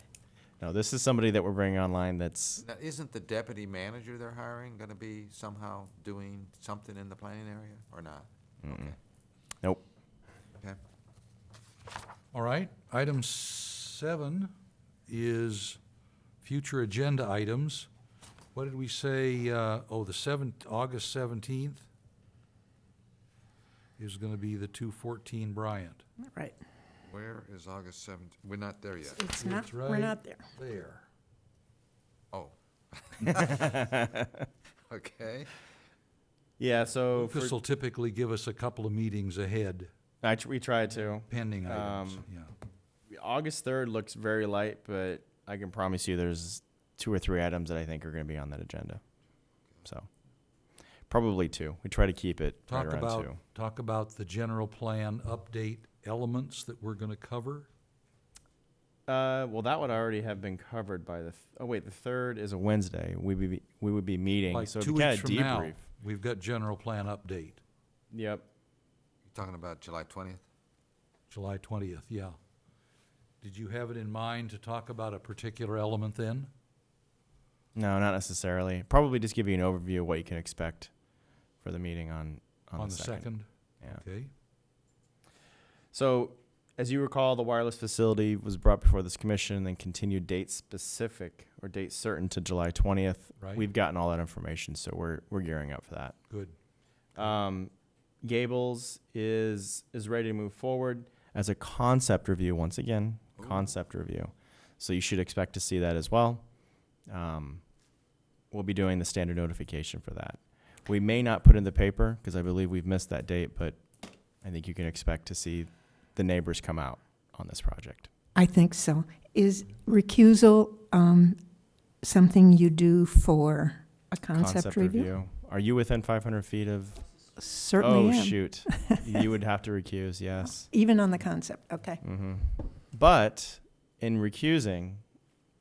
No, this is somebody that we're bringing online. That's now, isn't the deputy manager they're hiring gonna be somehow doing something in the planning area, or not? Okay. nope. Okay. all right. Item seven is future agenda items. What did we say, uh, oh, the seventh, August seventeenth is gonna be the two fourteen Bryant. Right. Where is August seventh? We're not there yet. It's not, It's we're right not there. There. Oh. Okay. Yeah. So for, This will typically give us a couple of meetings ahead, I tr- we tried to. pending items, Um, yeah. August third looks very light, but I can promise you there's two or three items that I think are going to be on that agenda. So probably two. We try to keep it Talk right around about, two. talk about the general plan update elements that we're gonna cover. Uh, well, that would already have been covered by the. Th- oh wait, the third is a Wednesday. We be we would be meeting, Like so two kind weeks of from now, debrief. we've got general plan update, Yep. Talking about July twentieth? July twentieth, yeah. Did you have it in mind to talk about a particular element then? No, not necessarily. Probably just give you an overview of what you can expect for the meeting on on, On the second? Yeah. Okay, So, as you recall, the wireless facility was brought before this commission and then continued date specific or date certain to July 20th. Right. We've gotten all that information, so we're, we're gearing up for that. good. Um, Gables is is ready to move forward as a concept review once again. Concept review, so you should expect to see that as well. Um, we'll be doing the standard notification for that. We may not put in the paper because I believe we've missed that date, but I think you can expect to see the neighbors come out on this project. I think so. Is recusal um, something you do for a concept review? Are you within 500 feet of? Certainly oh am. shoot, you would have to recuse. Yes. Even on the concept, okay. Mm-hmm. But in recusing,